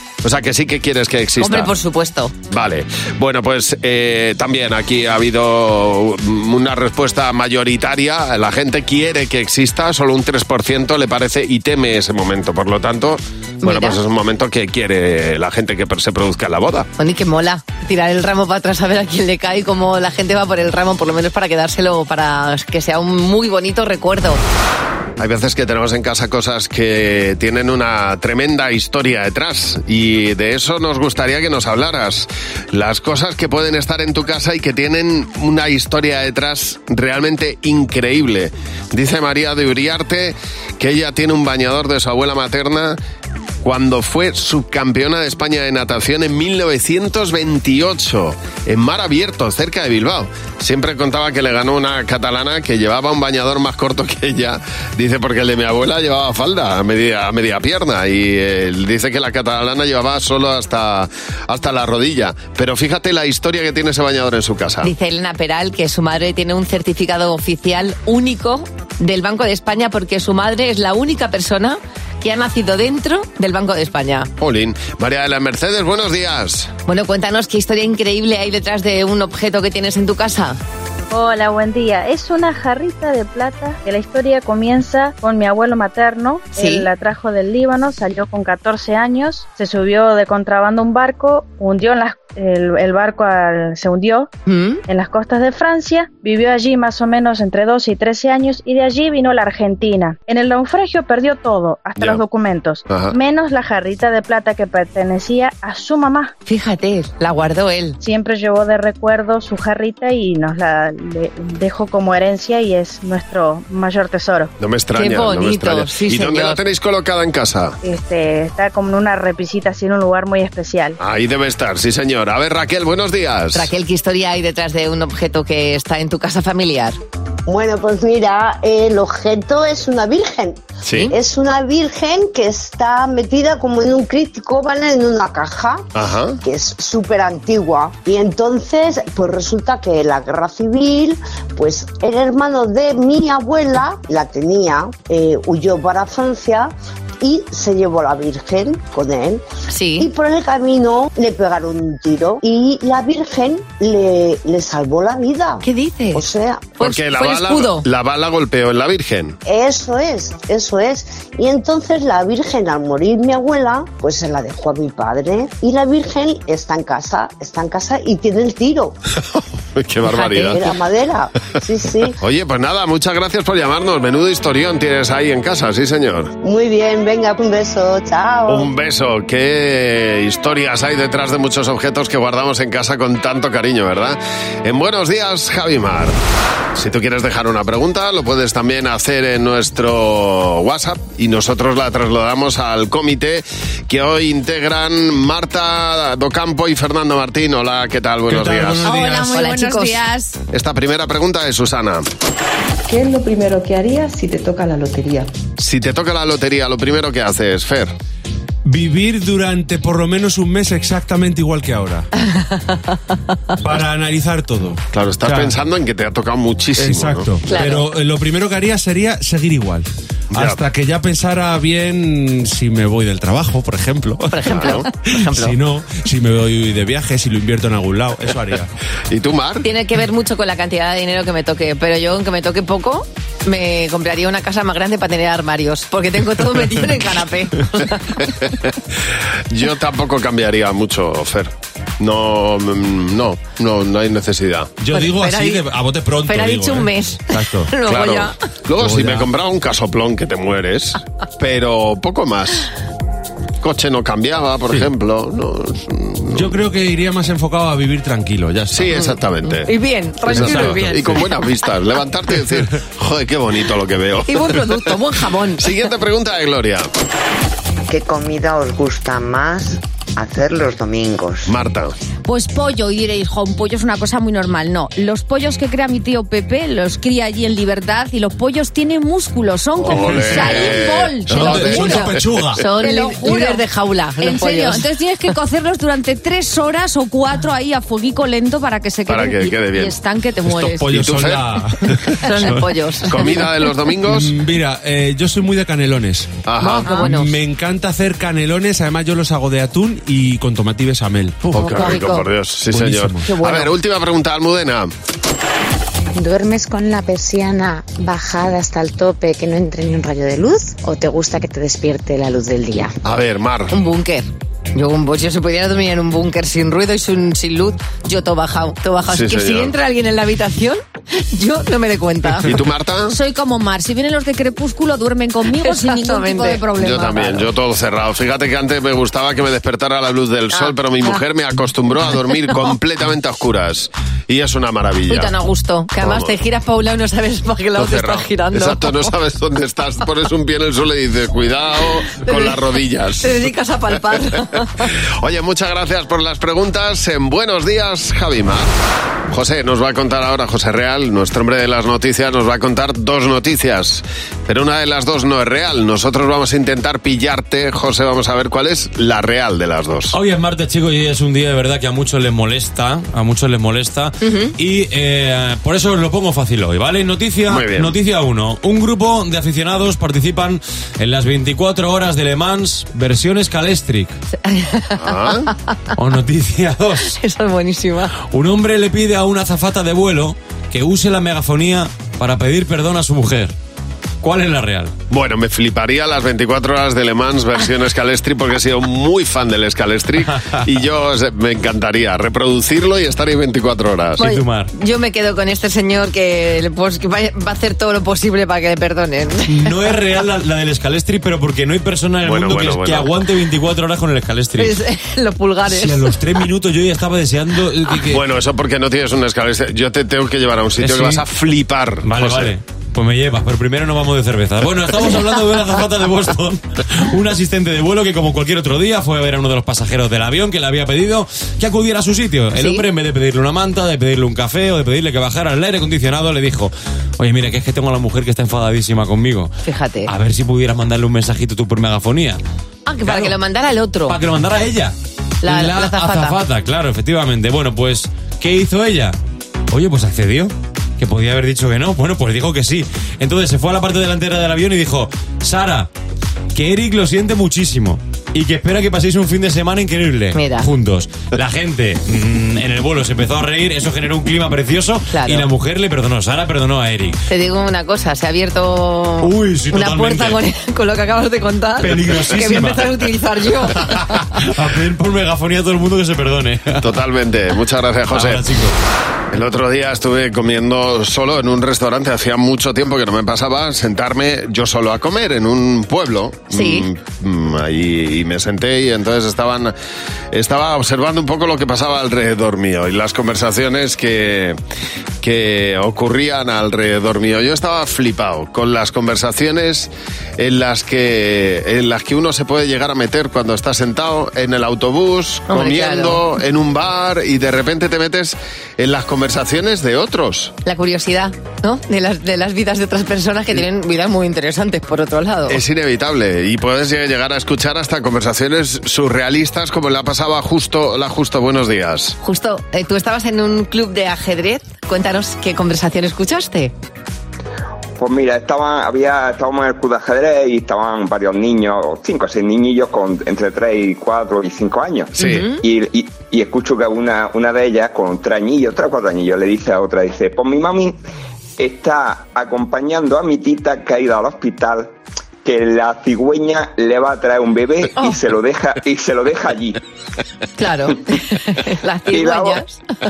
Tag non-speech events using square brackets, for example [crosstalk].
O sea, que sí que quieres que exista. Hombre, por supuesto. Vale. Bueno, pues eh, también aquí ha habido una respuesta mayoritaria. La gente quiere que exista, solo un 3% le parece y teme ese momento. Por lo tanto, bueno, Mira. pues es un momento que quiere la gente que se produzca la boda. Bueno, y que mola tirar el ramo para atrás a ver a quién le cae y cómo la gente va por el ramo, por lo menos para quedárselo, para que sea un muy bonito recuerdo. Hay veces que tenemos en casa cosas que tienen una tremenda historia detrás y de eso nos gustaría que nos hablaras. Las cosas que pueden estar en tu casa y que tienen una historia detrás realmente increíble. Dice María de Uriarte que ella tiene un bañador de su abuela materna cuando fue subcampeona de España de natación en 1928, en mar abierto, cerca de Bilbao. Siempre contaba que le ganó una catalana que llevaba un bañador más corto que ella. Dice, porque el de mi abuela llevaba falda a media, a media pierna. Y eh, dice que la catalana llevaba solo hasta, hasta la rodilla. Pero fíjate la historia que tiene ese bañador en su casa. Dice Elena Peral que su madre tiene un certificado oficial único del Banco de España porque su madre es la única persona que ha nacido dentro del Banco de España. Paulín, María de las Mercedes, buenos días. Bueno, cuéntanos qué historia increíble hay detrás de un objeto que tienes en tu casa. Hola, buen día. Es una jarrita de plata que la historia comienza con mi abuelo materno. Sí. Él la trajo del Líbano, salió con 14 años, se subió de contrabando a un barco, hundió en las- el, el barco al- se hundió en las costas de Francia, vivió allí más o menos entre 12 y 13 años y de allí vino a la Argentina. En el naufragio perdió todo, hasta Ya. los documentos, Ajá. menos la jarrita de plata que pertenecía a su mamá. Fíjate, la guardó él. Siempre llevó de recuerdo su jarrita y nos la le- dejó como herencia y es nuestro mayor tesoro. No me extraña. no me bonito, extraña. sí, ¿Y dónde señor. la tenéis colocada en casa? Este, está como en una repisita así en un lugar muy especial. Ahí debe estar, sí señor. A ver, Raquel, buenos días. Raquel, ¿qué historia hay detrás de un objeto que está en tu casa familiar? Bueno, pues mira, el objeto es una virgen. Sí. Es una virgen que está metida como en un crítico, ¿vale? En una caja, Ajá. que es súper antigua. Y entonces, pues resulta que en la guerra civil, pues el hermano de mi abuela la tenía, eh, huyó para Francia y se llevó la virgen con él. Sí. Y por el camino le pegaron un tiro y la virgen le, le salvó la vida. ¿Qué dices? O sea, Porque la, bala, la bala golpeó en la Virgen. [laughs] eso es, eso es. Y entonces la Virgen, al morir mi abuela, pues se la dejó a mi padre. Y la Virgen está en casa, está en casa y tiene el tiro. Qué De la barbaridad. madera. Sí, sí. Oye, pues nada, muchas gracias por llamarnos. Menudo historión tienes ahí en casa, sí señor. Muy bien, venga, un beso. Chao. Un beso. Qué historias hay detrás de muchos objetos que guardamos en casa con tanto cariño, ¿verdad? En buenos días, Javimar. Si tú quieres dejar una pregunta, lo puedes también hacer en nuestro WhatsApp y nosotros la trasladamos al comité que hoy integran Marta Docampo y Fernando Martín. Hola, ¿qué tal? Buenos días. Hola, muy buenos días. Esta primera pregunta es Susana. ¿Qué es lo primero que harías si te toca la lotería? Si te toca la lotería, lo primero que haces, Fer. Vivir durante por lo menos un mes exactamente igual que ahora. Para analizar todo. Claro, estás Claro. pensando en que te ha tocado muchísimo. ¿no? Exacto. Pero eh, lo primero que haría sería seguir igual. Ya. Hasta que ya pensara bien si me voy del trabajo, por ejemplo. Por ejemplo, [laughs] Si no, si me voy de viaje, si lo invierto en algún lado. Eso haría. [laughs] ¿Y tú, Mar? Tiene que ver mucho con la cantidad de dinero que me toque, pero yo, aunque me toque poco, me compraría una casa más grande para tener armarios, porque tengo todo metido en el canapé. Yo tampoco cambiaría mucho, Fer. No, mm, no, no, no hay necesidad. Yo Bueno, digo pero así ha di- de- a bote pronto. pero ha digo, dicho ¿eh? un mes. Exacto. [laughs] Luego Claro. ya. Luego Luego si ya. me compraba un casoplón que te [laughs] mueres, pero poco más. Coche no cambiaba, por ejemplo. No, Yo creo que iría más enfocado a vivir tranquilo, ya está. Sí, exactamente. Y bien, tranquilo y Exacto. bien. Y con buenas vistas. Levantarte y decir, [laughs] joder, qué bonito lo que veo. Y buen producto, [laughs] buen jamón. Siguiente pregunta de Gloria. ¿Qué comida os gusta más hacer los domingos? Marta. pues pollo. Y diréis, jo, un pollo es una cosa muy normal. No, los pollos que crea mi tío Pepe los cría allí en libertad y los pollos tienen [laughs] músculos, son como Ole. Usain Bolt. Son de- son de pechuga. Son Te lo lí- juro. líderes de jaula, los En serio, pollos. entonces tienes [laughs] que cocerlos durante tres horas o cuatro ahí a fueguico lento para que se queden Para que y- quede bien. y están que te mueres. pollos ¿Y tú, son Fer? la- [laughs] Son pollos. ¿Comida de los domingos? Mm, Mira, eh, yo soy muy de canelones. Ajá. Ah, qué buenos. Me encanta hacer canelones, además yo los hago de atún y con tomate y besamel. Oh, qué rico, por Dios. Sí, Buenísimo. señor. A ver, última pregunta, Almudena. ¿Duermes con la persiana bajada hasta el tope que no entre ni un rayo de luz o te gusta que te despierte la luz del día? A ver, Mar. Un búnker. Yo, un, pues, yo si pudiera dormir en un búnker sin ruido y sin, sin luz, yo todo bajado. Todo bajado. Sí, Así que si señor. entra alguien en la habitación, yo no me dé cuenta. ¿Y [laughs] tú, Marta? Soy como Mar, si vienen los de Crepúsculo duermen conmigo sin ningún tipo de problema. Yo también, yo todo cerrado. Fíjate que antes me gustaba que me despertara la luz Ah. del sol, pero mi mujer me acostumbró a [laughs] dormir completamente a oscuras. Y es una maravilla. Uy, tan a gusto. Que además Vamos. te giras para un lado y no sabes para qué lado Todo te estás cerrado. girando. Exacto, [laughs] no sabes dónde estás. Pones un pie en el suelo y dices, cuidado con las rodillas. Te dedicas a [laughs] palpar. Oye, muchas gracias por las preguntas. En Buenos Días, Javima. José nos va a contar ahora, José Real, nuestro hombre de las noticias, nos va a contar dos noticias. Pero una de las dos no es real. Nosotros vamos a intentar pillarte, José, vamos a ver cuál es la real de las dos. Hoy es martes, chicos, y hoy es un día de verdad que a muchos les molesta, a muchos les molesta. Y eh, por eso os lo pongo fácil hoy, ¿vale? Noticia, noticia 1. Un grupo de aficionados participan en las 24 horas de Le Mans versión Scalestric. Ah. O noticia 2. Esa es buenísima. Un hombre le pide a una azafata de vuelo que use la megafonía para pedir perdón a su mujer. ¿Cuál es la real? Bueno, me fliparía las 24 horas de Le Mans versión Scalestri porque he sido muy fan del Scalestri y yo se- me encantaría reproducirlo y estar ahí 24 horas. Voy- Yo me quedo con este señor que, pues, que va va a hacer todo lo posible para que le perdonen. No es real la, la del Scalestri, pero porque no hay persona en el Bueno, mundo que, bueno, que bueno. aguante 24 horas con el Scalestri. Es- eh, [laughs] Los pulgares. Si a los tres minutos yo ya estaba deseando. eh, que- que- Bueno, eso porque no tienes un Scalestri. Yo te tengo que llevar a un sitio Eh, que vas sí. a flipar. Vale, José. vale. Pues me llevas, pero primero nos vamos de cerveza. Bueno, estamos hablando de una azafata de Boston. [laughs] Un asistente de vuelo que, como cualquier otro día, fue a ver a uno de los pasajeros del avión que le había pedido que acudiera a su sitio. El Sí. hombre, en vez de pedirle una manta, de pedirle un café o de pedirle que bajara el aire acondicionado, le dijo: Oye, mira, que es que tengo a la mujer que está enfadadísima conmigo. Fíjate. A ver si pudieras mandarle un mensajito tú por megafonía. Ah, que para que lo mandara el otro. Para que lo mandara ella. La, la, azafata. claro, efectivamente. Bueno, pues, ¿qué hizo ella? Oye, pues accedió. Que podía haber dicho que no. Bueno, pues dijo que sí. Entonces se fue a la parte delantera del avión y dijo, Sara, que Eric lo siente muchísimo. Y que espera que paséis un fin de semana increíble. Mira. Juntos. La gente mm, en el vuelo se empezó a reír, eso generó un clima precioso. Claro. Y la mujer le perdonó. Sara perdonó a Eric. Te digo una cosa, se ha abierto Uy, sí, una totalmente. puerta con, [laughs] con lo que acabas de contar. Peligrosísima. Que voy a empezar a utilizar yo. [laughs] A pedir por megafonía a todo el mundo que se perdone. Totalmente. Muchas gracias, José. Ahora, chicos. El otro día estuve comiendo solo en un restaurante, hacía mucho tiempo que no me pasaba sentarme yo solo a comer en un pueblo. Sí. Mm, mm, ahí, y me senté y entonces estaban estaba observando un poco lo que pasaba alrededor mío y las conversaciones que que ocurrían alrededor mío. Yo estaba flipado con las conversaciones en las que en las que uno se puede llegar a meter cuando está sentado en el autobús Hombre, comiendo en un bar y de repente te metes en las conversaciones de otros. La curiosidad, ¿no? De las, de las vidas de otras personas que tienen vidas muy interesantes, por otro lado. Es inevitable y puedes llegar a escuchar hasta conversaciones surrealistas como la pasaba justo la justo buenos días. Justo, eh, tú estabas en un club de ajedrez. Cuéntanos qué conversación escuchaste. Pues mira, estaban, había, estábamos en el club de ajedrez y estaban varios niños, cinco o seis niñillos con entre 3 y 4 y 5 años. Sí. Y, y- y escucho que una, una de ellas con tres añillos, tres o cuatro añillos, le dice a otra, dice, pues mi mami está acompañando a mi tita que ha ido al hospital que la cigüeña le va a traer un bebé y se lo deja y se lo deja allí. Claro. [laughs] [laughs] Las Y la, o- cigüeñas.